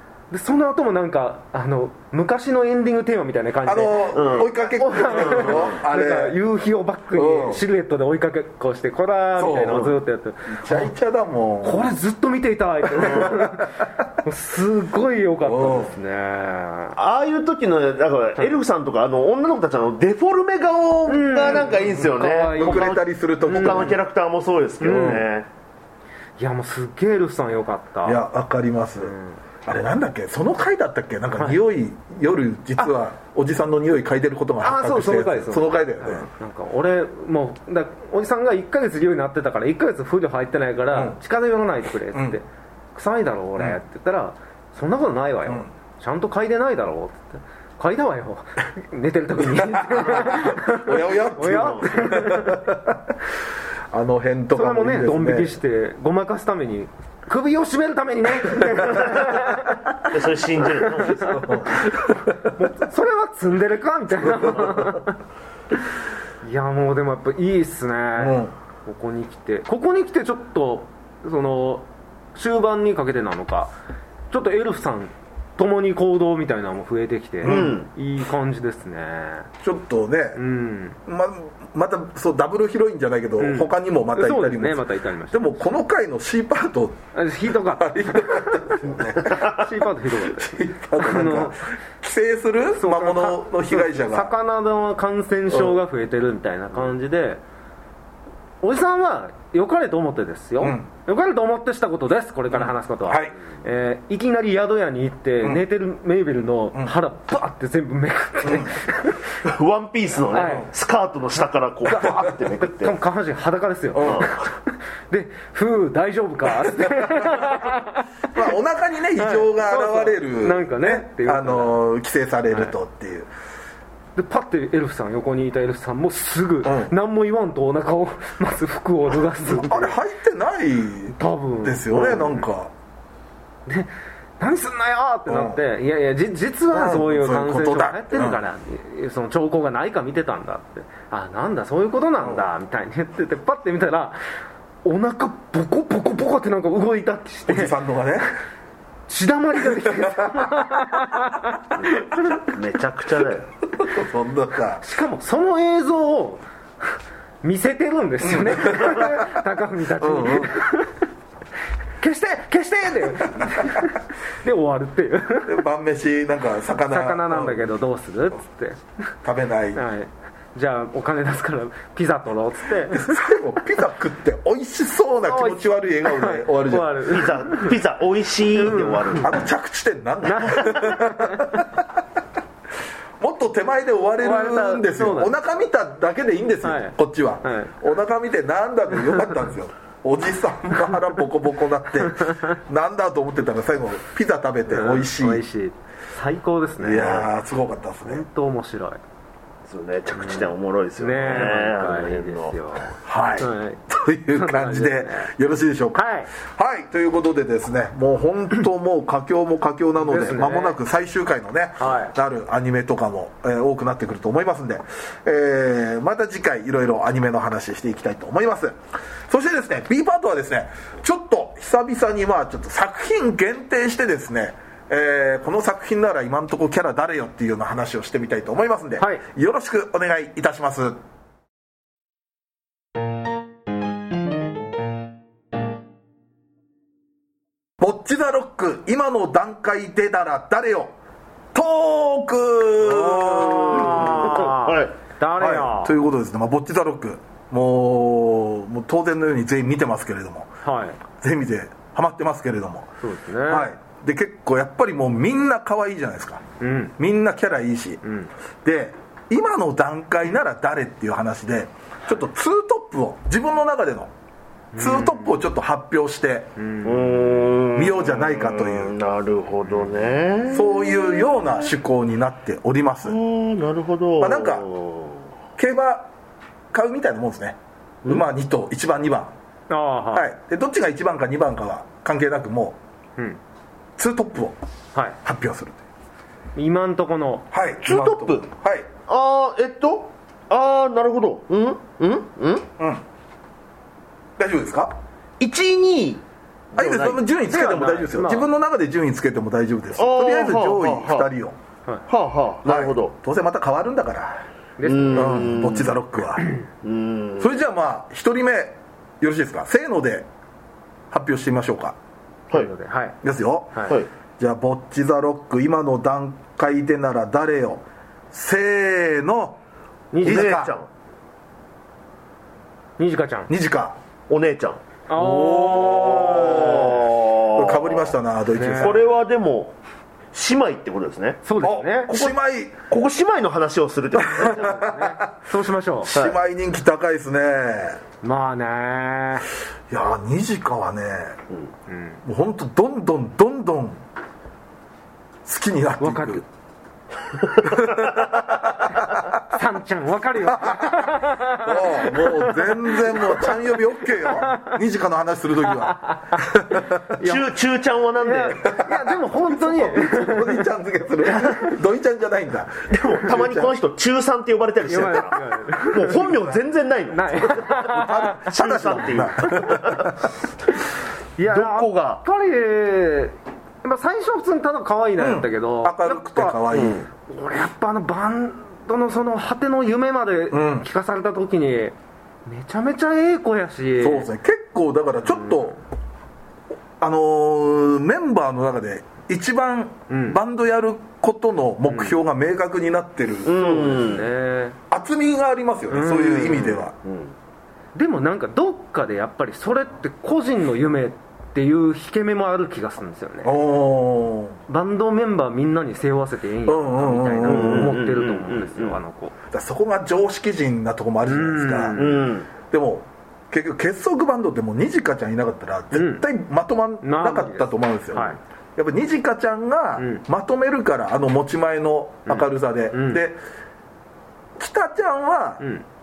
でその後もなんかあの昔のエンディングテーマみたいな感じあでのうん追いかけっ こあなんかれ夕日をバックうんにシルエットで追いかけっこしてこらーみたいなのをずっとやってちゃいちゃだもんこれずっと見ていたいってもうすごい良かったですねああいう時のだからエルフさんとかあの女の子たちのデフォルメ顔がなんかいいんですよね可愛いむくれたりすると他のキャラクターもそうですけどね、いやもうすっげえエルフさん良かったいやわかります、あれなんだっけその回だったっけなんか匂い、夜実はおじさんの匂い嗅いでることが発覚してあそうその回ですその回だよね、なんか俺もうだおじさんが1ヶ月寮になってたから1ヶ月風呂入ってないからうん近づかないでくれっつって、うん臭いだろ俺、って言ったらそんなことないわよ、うんちゃんと嗅いでないだろって言って嗅いだ わよ寝てる時におやおやっておいうやのあの辺とそれかももいいですねねドン引きしてごまかすために首を絞めるた めにねでそれ信じるそれはツンデレかみたいないやもうでもやっぱいいっすね、ここに来てここに来てちょっとその終盤にかけてなのかちょっとエルフさん共に行動みたいなのも増えてきて、んいい感じですねちょっとね、うんままたそうダブルヒロインじゃないけど、うん他にもまたいそうたでりすもねまたいたりましでたもこの回の C パートあ ひどかった C パートひどかった C パートなんあのか寄生する魔物の被害者が魚の感染症が増えてるみたいな感じで、おじさんは良かれと思ってですよ、うん良かれと思ってしたことですこれから話すことは、うんはいえーいきなり宿屋に行って、ん寝てるメイベルの腹バーって全部めくって、ワンピースのね、はいスカートの下からこうバーってめくっ してかも下半身裸ですよ、 で「ふう大丈夫か?」ってまあ、お腹にね異常が現れる、そうそうなんかねっていうあの寄生されるとっていう、でパッてエルフさん横にいたエルフさんもすぐん何も言わんとお腹をまず服を脱がすあれ入ってない多分ですよね、なんか何すんなよってなって、いやいやじ実はそういう感染症が流行ってるから、その兆候がないか見てたんだってあなんだそういうことなんだ、みたいに言っててパッて見たらお腹ボコボコボコってなんか動いたってしおじてさんのがね血だまりができ てめちゃくちゃだよそんなさしかもその映像を見せてるんです よね高文たちに、消して消して ってで終わるっていうで晩飯なんか魚魚なんだけどどうするっつって食べないはい、じゃあお金出すからピザ取ろうっつって最後ピザ食って美味しそうな気持ち悪い笑顔で終わるじゃんるピザピザ美味しいで終わる、あの着地点なんだ もっと手前で終われるんですよ終われおた腹見ただけでいいんですよ、はいこっちは、はいお腹見てなんだってよかったんですよおじさんが腹ボコボコなってなんだと思ってたら最後ピザ食べて 美味しい、美味しい最高ですねいやーすごかったですね本当面白いねそうね着地点おもろいですえよねなんかいいであの辺すのよはい、はいという感じでよろしいでしょうかはいはいということでですねもう本当もう佳境も佳境なのでですね間もなく最終回のね、はいなるアニメとかも、えー多くなってくると思いますんで、えーまた次回いろいろアニメの話していきたいと思いますそしてですね B パートはですねちょっと久々にまあちょっと作品限定してですねえーこの作品なら今んとこキャラ誰よっていうような話をしてみたいと思いますんで、はいよろしくお願いいたしますボッチザロック今の段階でだら誰よトークはい誰よ、はい、ということですね、まあ、ボッチ・ザ・ロックもうもう当然のように全員見てますけれどもはい全員見てハマってますけれども、そうですねはい、で結構やっぱりもうみんな可愛いじゃないですかうんみんなキャラいいし、んで今の段階なら誰っていう話でちょっとツートップを自分の中でのツートップをちょっと発表して、見ようじゃないかというなるほどねそういうような趣向になっております、うなるほどまあなんか競馬買うみたいなもんですね、馬2頭1番2番ああはい、はいでどっちが1番か2番かは関係なくもうんうツートップをは発表するというい、今んとこのはいツートップ今のとこはいああえっとああなるほどうんうんうんうん大丈夫ですか12あいいですその順位つけても大丈夫ですよ、まあ自分の中で順位つけても大丈夫ですあーとりあえず上位はあはあ2人をはあはあなるほどどうせまた変わるんだからですうんぼっちザロックはうんそれじゃあまあ1人目よろしいですかせーので発表してみましょうかはいのではいですよ、はい、はいじゃあぼっちザロック今の段階でなら誰よせーのにいいおです姉かちゃんにじかちゃん虹かお姉ちゃんあおこれかかぶりましたなドイツさん、これはでも姉妹ってことですねそうですねあここ姉妹ここ姉妹の話をするってことですねそうしましょ姉妹人気高いですね、うまあねい、やーニジカはね、もう本当どんどんどんどん好きになっていわかるくさんちゃんわかるよもうもう全然もうちゃん呼び OK よ ニジカの話するときは中中ちゃんはなんいでやいやでも本 当にドイちゃん付けす るドイちゃんじゃないんだでもたまにこの人中3って呼ばれたりしてる弱いか弱いらもう本名全然ないのないただしだもんないやどこがやっぱりまあ最初は普通にただ可愛いなやったけど、明るくて可愛い、うん俺やっぱあのバンドのその果ての夢までん聞かされた時に、めちゃめちゃええ子やしそうですね結構だからちょっと、あのーメンバーの中で一番うんバンドやることの目標が明確になってる、うんね厚みがありますよね、うんそういう意味では、でもなんかどっかでやっぱりそれって個人の夢っていう引け目もある気がするんですよねおーバンドメンバーみんなに背負わせてええんやろうなみたいなうんうんうんうん思ってると思うんですよあの子だからそこが常識人なとこもあるじゃないですか、ううんでも結局結束バンドってもうにじかちゃんいなかったら絶対まとまんなかったと思うんですよ、はいやっぱにじかちゃんがうんまとめるからあの持ち前の明るさで、んうんで北ちゃんは、うん